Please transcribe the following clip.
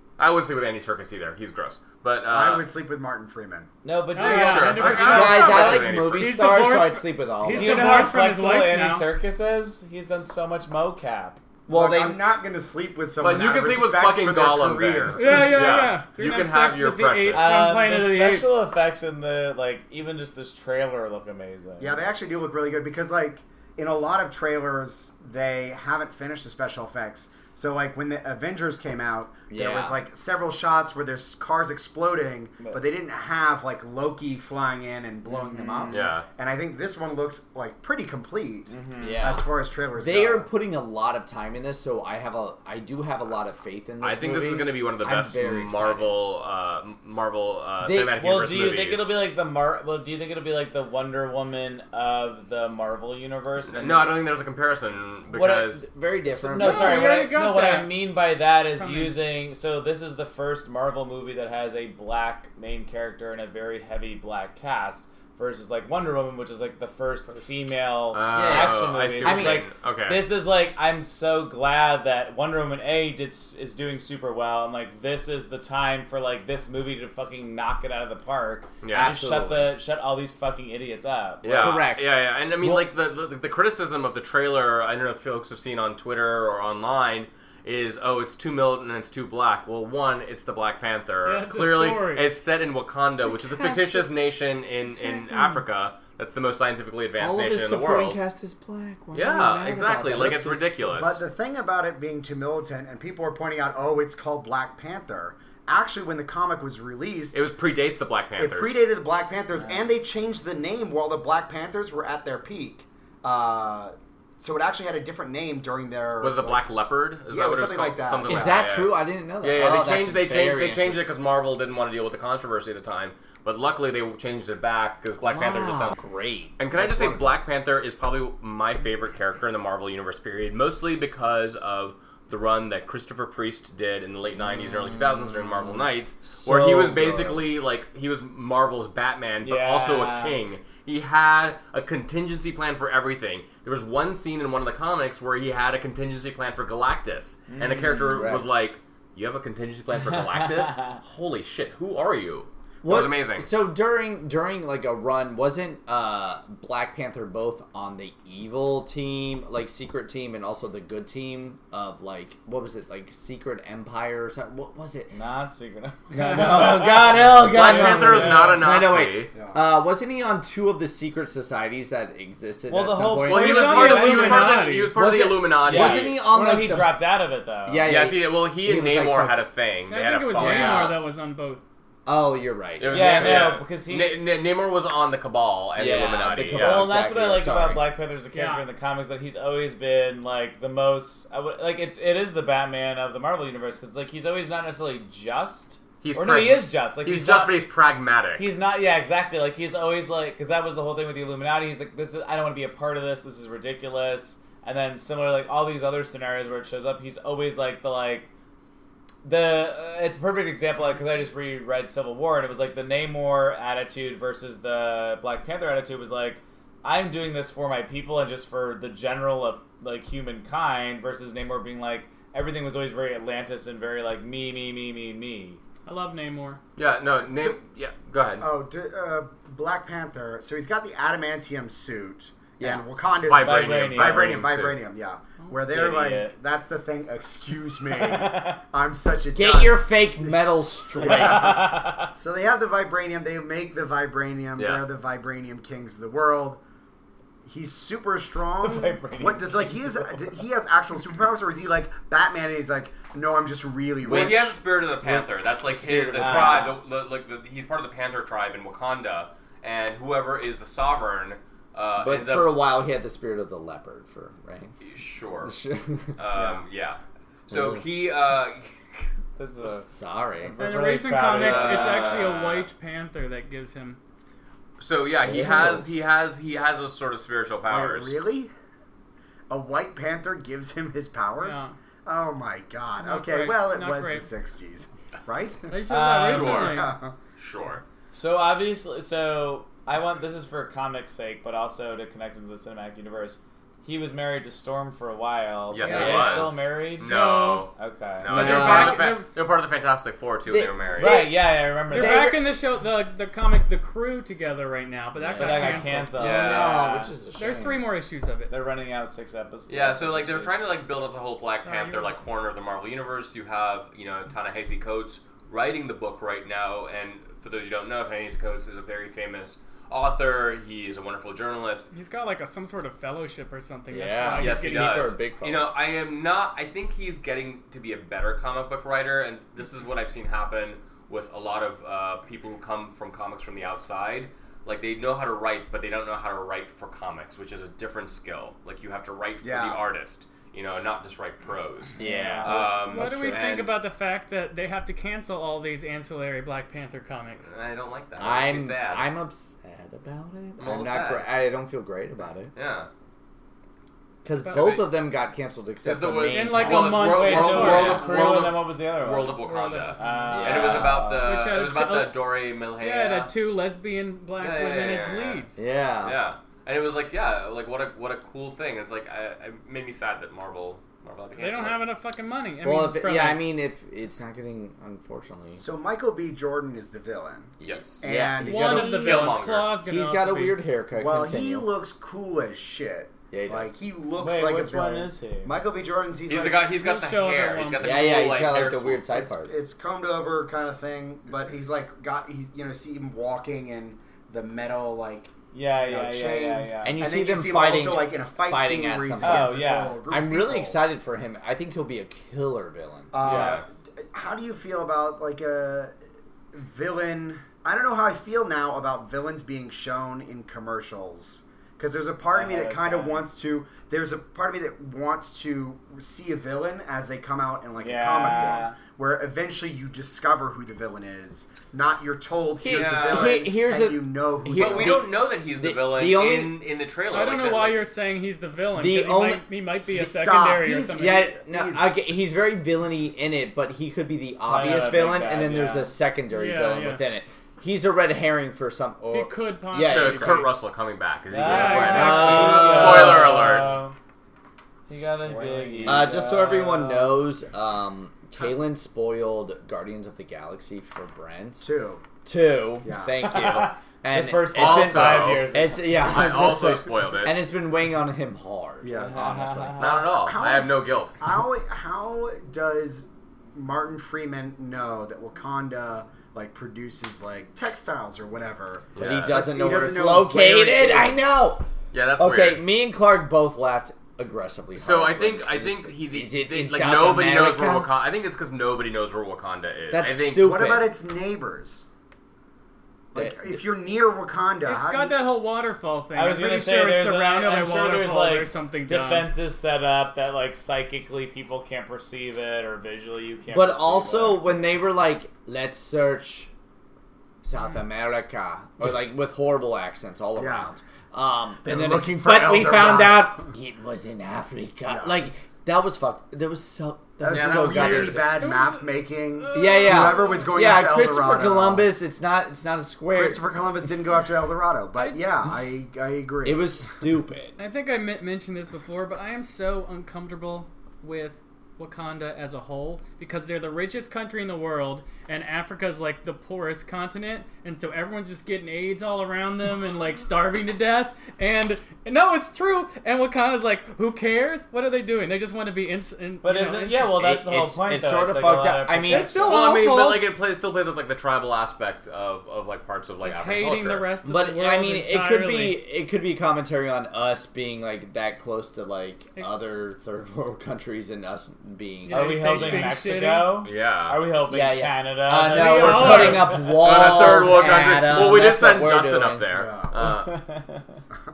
I wouldn't sleep with Andy Circus either. He's gross. But uh, I would sleep with Martin Freeman. No, but Oh, do you- yeah, sure. 100%. I- I- Guys, I'd sleep I like with Andy movie Free's. stars, so divorced I'd from- sleep with all he's of Do them. you know how divorced from his flexible wife Andy now. Circus is? He's done so much mocap. Well, Look, they I'm not gonna sleep with someone. But you out can of sleep with respect fucking for their Gollum. career. then. Yeah, yeah, yeah. You're You gonna can have have your with the ape. precious. From Um, Planet the of the Apes. special effects and the like, even just this trailer look amazing. Yeah, they actually do look really good because like in a lot of trailers they haven't finished the special effects. So like when the Avengers came out, there Yeah. was like several shots where there's cars exploding, but they didn't have like Loki flying in and blowing them up. Yeah. Mm-hmm. And I think this one looks like pretty complete Yeah. as far as trailers Hmm. they go. are putting a lot of time in this, so I have a I do have a lot of faith in this. I think this is movie. going to be one of the I'm best very excited. Marvel uh, Marvel uh, They- cinematic Well, universe do you movies. think it'll be like the Mar? Well, do you think it'll be like the Wonder Woman of the Marvel universe? And- no, I don't think there's a comparison What I- because uh, very different. No, No, sorry. we What I, already got no, what I that mean by that is from him. using. So this is the first Marvel movie that has a black main character and a very heavy black cast, versus like Wonder Woman, which is like the first female Oh, action I movie. see It's what you like mean. Okay. this is like I'm so glad that Wonder Woman A did, is doing super well, and like this is the time for like this movie to fucking knock it out of the park. Yeah. and just shut the shut all these fucking idiots up. Yeah, Correct. Yeah, yeah, and I mean, Well- like the, the the criticism of the trailer, I don't know if folks have seen on Twitter or online, is oh, it's too militant and it's too black. Well, one, it's the Black Panther. Yeah, it's a Clearly, story. it's set in Wakanda, which is a fictitious nation in in Africa. That's the most scientifically advanced all of nation his in the supporting world. cast is black. Why are we Yeah, mad about exactly. that? Like, it's That's so ridiculous. But the thing about it being too militant, and people are pointing out, oh, it's called Black Panther. Actually, when the comic was released, It was predates the Black Panthers. It predated the Black Panthers, and they changed the name while the Black Panthers were at their peak. Uh, so it actually had a different name during their. was the Black Leopard? Is Yeah, that what it was something called? like that. Something Is like that yeah. true? I didn't know that. Yeah, yeah, Oh, they changed. that's They changed. very They changed it interesting. because Marvel didn't want to deal with the controversy at the time. But luckily, they changed it back because Black Panther just Wow. sounds great. And can I just say, Black Panther is probably my favorite character in the Marvel universe. Period. Mostly because of the run that Christopher Priest did in the late 90s, early 2000s during Marvel Knights, where he Mm. So was good. basically like, he was Marvel's Batman, but Yeah. also a king. He had a contingency plan for everything. There was one scene in one of the comics where he had a contingency plan for Galactus, and the character Mm, right. was like, "You have a contingency plan for Galactus? Holy shit! Who are you?" That was amazing. So during during like a run, wasn't uh Black Panther both on the evil team, like secret team, and also the good team of like what was it, like Secret Empire or something? What was it? Not secret. No, no, God, hell, God, Black no. Panther is not a No, Nazi. no, wait. Yeah. Uh, wasn't he on two of the secret societies that existed Well, at the some whole point? Well, he He was was on part the of he was part of the, Illuminati. he was part of Was the it- Illuminati. Wasn't he on, Well, no, like, he the- dropped out of it though. Yeah, yeah. Yes, he, well, he, He and was, like, Namor fuck- had a thing. They I had think a it was falling Namor out. that was on both. oh, you're right. It was Yeah, Namor, no, because he- Na- Na- Namor was on the Cabal and Yeah, the Illuminati. the yeah. Cabal. Well, and that's exactly. what I like Sorry. about Black Panther as a character Yeah. in the comics that he's always been like the most I would, like it's it is the Batman of the Marvel universe because like he's always not necessarily just. He's or no, he prag- is just like he's, he's, just, not- but he's pragmatic. He's not, yeah, exactly. Like he's always like, because that was the whole thing with the Illuminati. He's like, this is, I don't want to be a part of this. This is ridiculous. And then similar, like all these other scenarios where it shows up, he's always like the like, the uh, it's a perfect example because I just reread Civil War and it was like the Namor attitude versus the Black Panther attitude was like, I'm doing this for my people and just for the general of like humankind versus Namor being like everything was always very Atlantis and very like me, me, me, me, me. I love Namor. yeah, no, Nam- So- yeah, go ahead. Oh, d- uh, Black Panther. So he's got the adamantium suit. Yeah. And Wakanda's vibranium, Vibranium. vibranium, vibranium, suit. vibranium, yeah. Where they're Idiot. like, that's the thing. Excuse me, I'm such a. Get dunce." your fake metal straight. So they have the vibranium. They make the vibranium. Yeah. They're the vibranium kings of the world. He's super strong. The vibranium What does like he is? did- He has actual superpowers, or is he like Batman? And he's like, no, I'm just really Well, rich. he has the spirit of the panther. That's like his the of the tribe. The, the, like the, he's part of the panther tribe in Wakanda, and whoever is the sovereign. Uh, But ends up- for a while, he had the spirit of the leopard for right. sure, um, yeah. So Mhm. he, uh, This is a Sorry. In the really recent proud of comics, that. it's actually Uh, a white panther that gives him. so yeah, he Oh. has he has he has those sort of spiritual Wait, powers. really? A White Panther gives him his powers? Yeah. Oh my god. Not okay, great. well, it Not was great. the 60s, right? They showed Uh, that recently. Sure. So obviously, so I want this is for comics' sake, but also to connect into the cinematic universe. He was married to Storm for a while. Yes, Are he they was. Still married? No. Okay. No, No. They're, part of the They're- fa- they're part of the Fantastic Four too. They, They- were married. Right? Yeah, I remember They're that. back in the show, the the comic, The Crew together right now, but that but got that got canceled. canceled. Yeah. Oh, No, which is a shame. There's three more issues of it. They're running out six episodes. Yeah, so like they're trying to like build up the whole Black Sorry, Panther you were like corner of the Marvel universe. You have you know Ta-Nehisi Coates writing the book right now, and for those who don't know, Ta-Nehisi Coates is a very famous author. He is a wonderful journalist. He's got like a, some sort of fellowship or something. Yeah. That's why he's yes, he getting does. big you know, I am not. I think he's getting to be a better comic book writer, and this is what I've seen happen with a lot of uh, people who come from comics from the outside. Like they know how to write, but they don't know how to write for comics, which is a different skill. Like you have to write for Yeah. the artist, you know, not just write prose. Yeah. Um, What do we think and about the fact that they have to cancel all these ancillary Black Panther comics? I don't like that. It makes me I'm sad. I'm upset about it. I'm a I'm, little not. sad. Gr- I don't feel great about it yeah. because But- both of them got canceled except Is the the word- main. In like Well, one. a it's month. World- Wait, before. so World- World, World- Crew, World- and then what was the other World of one? World of- Wakanda. Uh, and it was about Which the had it was about two- the Dore Milhea. yeah, it had two lesbian black Yeah, yeah, women yeah, yeah, yeah. as leads. yeah. Yeah, and it was like, yeah, like what a what a cool thing. It's like I, it made me sad that Marvel Marvel had to They cancel don't it. have enough fucking money. I well, mean, if it, from yeah, the- I mean, if it's not getting, unfortunately, so Michael B. Jordan is the villain. Yes. And Yeah, he's he's one got of the a, villains. Killmonger. Claw's gonna he's got also a be- weird haircut. Well, he Continue. looks cool as shit. Yeah, he does. like he looks Wait, like a which one villain. is he? Michael B. Jordan's he's, He's the like- guy. He's got We'll the show hair. everyone. He's got the yeah, cool, yeah, he's like, got hair like the swoop. weird side it's, part. it's combed over kind of thing, but he's like got he's you know see him walking in the metal like Yeah, you know, yeah, yeah, yeah, chains. yeah. And you And see then them see fighting- him also like in a fight fighting scene at where he's something. against Oh, this yeah. whole group I'm of really people. excited for him. I think he'll be a killer villain. Uh, Yeah. d- How do you feel about like a villain? I don't know how I feel now about villains being shown in commercials. because there's a part of me Oh, that that's kind of fine. wants to. There's a part of me that wants to see a villain as they come out in like a Yeah. comic book, where eventually you discover who the villain is, not you're told here's Yeah. the villain, He- here's and a- you know who. here- the But we The- don't know that he's the, the- villain the only- in, in the trailer. I don't like know that. why you're saying he's the villain. The 'cause he, only- might, he might be a Stop. secondary or He's- something. Yeah, no, He's- I get- he's very villainy in it, but he could be the obvious that'd be villain, bad, and then there's yeah. a secondary Yeah, villain yeah. within it. He's a red herring for some. oh, Or, He could possibly. Yeah, So it's be. Kurt Russell coming back. Is he Yeah, gonna play exactly. that? Uh, Spoiler alert. He got a Spoiler. big. Uh, just so everyone knows, um, Kaylin spoiled Guardians of the Galaxy for Brent. Two. Two. Yeah. Thank you. And the first it's it's been- been five years. It's yeah. Oh. I also this- spoiled it. and it's been weighing on him hard. Yes. honestly. Not at all. How I have is- no guilt. How how does Martin Freeman know that Wakanda like produces like textiles or whatever? But Yeah. he doesn't He know where doesn't it's know where located. it is. I know. Yeah, that's okay, weird. me and Clark both laughed aggressively. So I hard when think I think he Is it they- in like South nobody knows where America? Wakanda. I think it's because nobody knows where Wakanda is. That's I think stupid. What about its neighbors? Like That- if you're near Wakanda, It's how got do you- that whole waterfall thing. I was am gonna pretty say sure there's it's a, surrounded by I'm sure waterfalls there's like or something. dumb. defenses set up that like psychically people can't perceive it or visually you can't. But perceive also it. when they were like, "Let's search South America," or like with horrible accents all Yeah. around. Um, They and were then looking for but we El found Dorado. out it was in Africa. Yeah. Like that was fucked. That was so. That That was was Yeah, so some that goddamn really sick. bad It was- uh, map making. Yeah, yeah. Whoever was going yeah, after El Christopher Dorado. Columbus. It's not. It's not a square. Christopher Columbus didn't go after El Dorado, but yeah, I I agree. It was stupid. I think I men- mentioned this before, but I am so uncomfortable with Wakanda as a whole because they're the richest country in the world, and Africa's like the poorest continent, and so everyone's just getting AIDS all around them and like starving to death. And no, it's true. And Wakanda's like, who cares? What are they doing? They just want to be ins. in- But you know, isn't ins- yeah? Well, that's It- the whole it's- point. it's though. sorta like, a fucked lot up. of I mean- protection. It's still- Well, I mean, but awful. like it plays, still plays with like the tribal aspect of, of like parts of like African hating culture. the rest of But the world I mean, it could be entirely. it could be commentary on us being like that close to like other third world countries and us being. Yeah. are we United States helping being Mexico? Yeah. Are we helping Yeah, yeah. Canada? That Uh, no, we we're are. putting up walls. on a third world country. Adam. well, we did That's what send we're Justin doing. up there. Yeah. Uh,